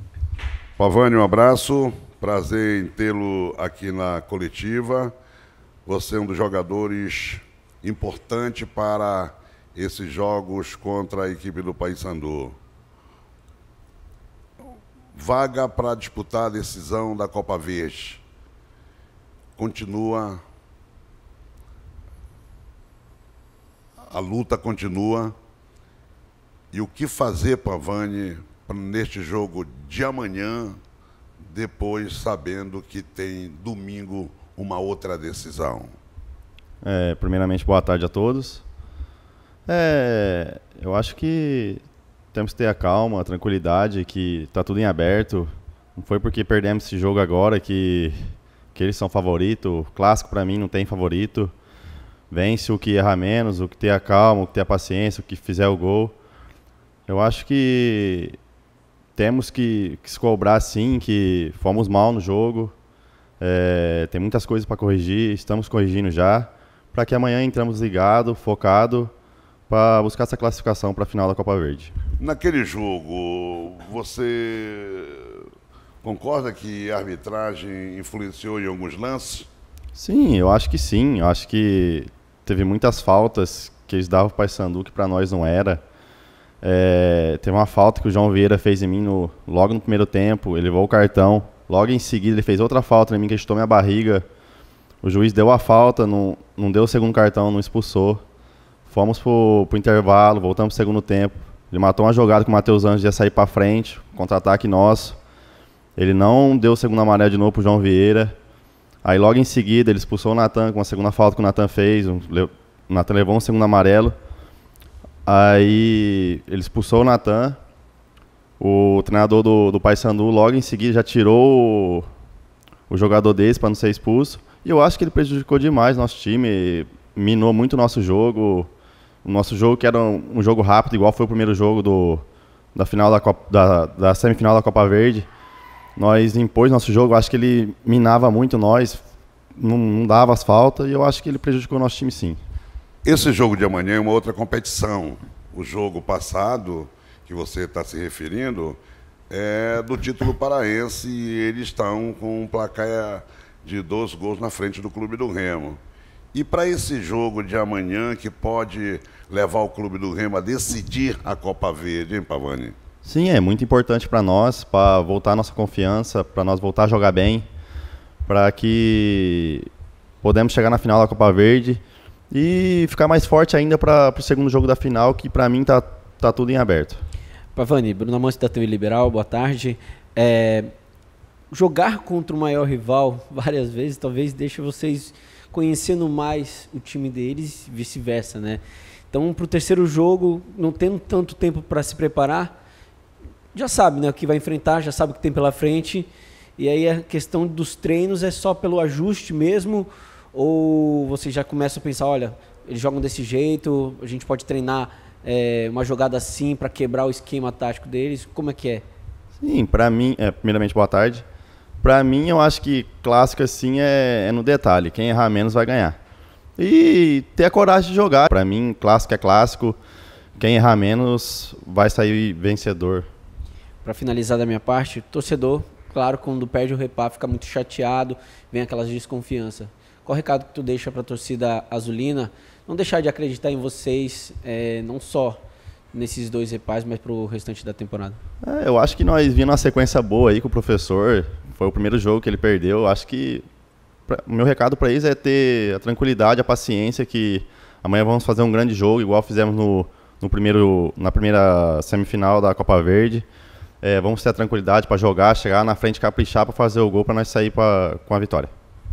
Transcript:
Pavani, um abraço. Prazer em tê-lo aqui na coletiva. Você é um dos jogadores importantes para esses jogos contra a equipe do Paysandu. Vaga para disputar a decisão da Copa Verde. Continua a luta continua. E o que fazer, Pavani, neste jogo de amanhã, depois sabendo que tem domingo uma outra decisão? É, primeiramente, boa tarde a todos. É, eu acho que temos que ter a calma, a tranquilidade, que está tudo em aberto. Não foi porque perdemos esse jogo agora que, que eles são favorito. Clássico para mim não tem favorito vence o que errar menos, o que ter a calma, o que ter a paciência, o que fizer o gol. Eu acho que temos que, que se cobrar sim, que fomos mal no jogo. É, tem muitas coisas para corrigir, estamos corrigindo já, para que amanhã entramos ligado, focado, para buscar essa classificação para a final da Copa Verde. Naquele jogo, você concorda que a arbitragem influenciou em alguns lances? Sim, eu acho que sim. Eu acho que teve muitas faltas que eles davam para o Paysandu que para nós não era. É, teve uma falta que o João Vieira fez em mim no, logo no primeiro tempo, ele levou o cartão. Logo em seguida ele fez outra falta em mim que estou minha barriga. O juiz deu a falta, não, não deu o segundo cartão, não expulsou. Fomos pro, pro intervalo, voltamos pro segundo tempo. Ele matou uma jogada que o Matheus Anjos ia sair para frente, contra-ataque nosso. Ele não deu o segundo amarelo de novo pro João Vieira. Aí logo em seguida ele expulsou o Natan com a segunda falta que o Natan fez. O Natan levou um segundo amarelo. Aí ele expulsou o Natan. O treinador do, do Paysandu logo em seguida já tirou o, o jogador desse para não ser expulso. E eu acho que ele prejudicou demais nosso time, minou muito o nosso jogo. O nosso jogo que era um, um jogo rápido, igual foi o primeiro jogo do, da final da, Copa, da, da semifinal da Copa Verde. Nós impôs nosso jogo, acho que ele minava muito nós, não, não dava as faltas e eu acho que ele prejudicou o nosso time sim. Esse jogo de amanhã é uma outra competição. O jogo passado, que você está se referindo, é do título paraense e eles estão com um placar de dois gols na frente do Clube do Remo. E para esse jogo de amanhã, que pode levar o Clube do Remo a decidir a Copa Verde, hein, Pavani? Sim, é muito importante para nós, para voltar a nossa confiança, para nós voltar a jogar bem, para que podemos chegar na final da Copa Verde e ficar mais forte ainda para o segundo jogo da final, que para mim tá, tá tudo em aberto. Pavani, Bruno Amante da TV Liberal, boa tarde. É, jogar contra o maior rival várias vezes talvez deixe vocês conhecendo mais o time deles e vice-versa, né? Então, para o terceiro jogo, não tendo tanto tempo para se preparar, já sabe né, o que vai enfrentar, já sabe o que tem pela frente. E aí a questão dos treinos é só pelo ajuste mesmo? Ou você já começa a pensar, olha, eles jogam desse jeito, a gente pode treinar é, uma jogada assim para quebrar o esquema tático deles? Como é que é? Sim, para mim, é, primeiramente boa tarde. Para mim, eu acho que clássico assim é, é, no detalhe. Quem errar menos vai ganhar. E ter a coragem de jogar. Para mim, clássico é clássico. Quem errar menos vai sair vencedor para finalizar da minha parte, torcedor, claro, quando perde o repá fica muito chateado, vem aquelas desconfiança. Qual o recado que tu deixa para a torcida azulina? Não deixar de acreditar em vocês, é, não só nesses dois repás, mas para o restante da temporada. É, eu acho que nós vimos uma sequência boa aí com o professor. Foi o primeiro jogo que ele perdeu. Eu acho que pra, o meu recado para eles é ter a tranquilidade, a paciência que amanhã vamos fazer um grande jogo, igual fizemos no, no primeiro, na primeira semifinal da Copa Verde. É, vamos ter a tranquilidade para jogar, chegar na frente, caprichar para fazer o gol para nós sair pra, com a vitória.